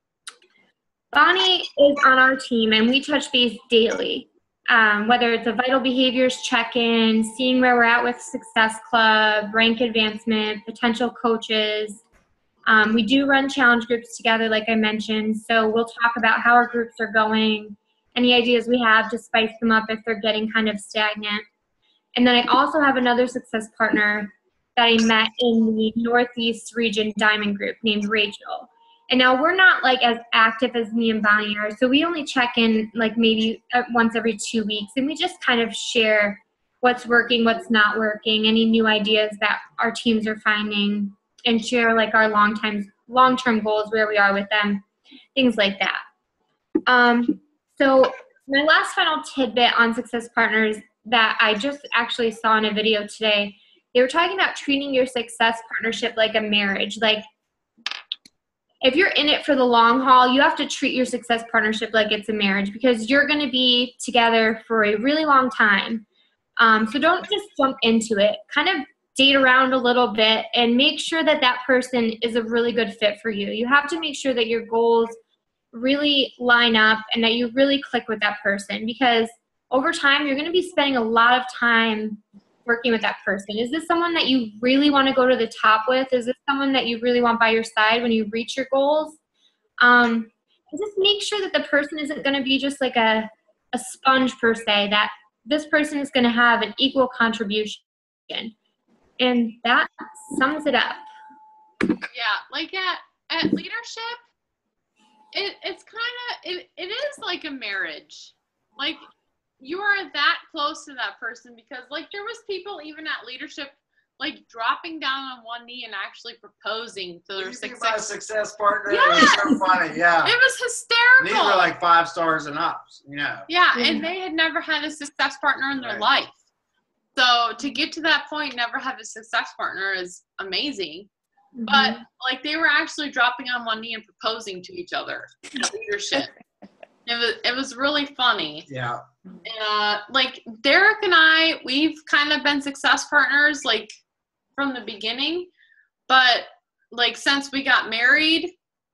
Bonnie is on our team and we touch base daily. Um, whether it's a vital behaviors check-in, seeing where we're at with Success Club, rank advancement, potential coaches. Um, we do run challenge groups together, like I mentioned, so we'll talk about how our groups are going, any ideas we have to spice them up if they're getting kind of stagnant. And then I also have another success partner that I met in the Northeast region Diamond Group named Rachel. And now we're not like as active as me and Bonnie are, so we only check in like maybe uh, once every two weeks, and we just kind of share what's working, what's not working, any new ideas that our teams are finding, and share like our long time long term goals, where we are with them, things like that. Um, so my last final tidbit on success partners that I just actually saw in a video today, they were talking about treating your success partnership like a marriage, like if you're in it for the long haul, you have to treat your success partnership like it's a marriage because you're going to be together for a really long time. Um, so don't just jump into it. Kind of date around a little bit and make sure that that person is a really good fit for you. You have to make sure that your goals really line up and that you really click with that person because over time you're going to be spending a lot of time working with that person? Is this someone that you really want to go to the top with? Is this someone that you really want by your side when you reach your goals? Um, just make sure that the person isn't going to be just like a, a sponge per se, that this person is going to have an equal contribution. And that sums it up. Yeah, like at, at leadership, it, it's kind of, it, it is like a marriage. Like you are that close to that person because like there was people even at leadership like dropping down on one knee and actually proposing to their You think about a success. success partner. Yes! It's so funny. Yeah. It was hysterical. These were like five stars and ups, You know. yeah, and they had never had a success partner in their Right. life. So to get to that point, never have a success partner is amazing. Mm-hmm. But like they were actually dropping on one knee and proposing to each other at leadership. It was it was really funny. Yeah. uh, like Derek and I, we've kind of been success partners like from the beginning, but like since we got married,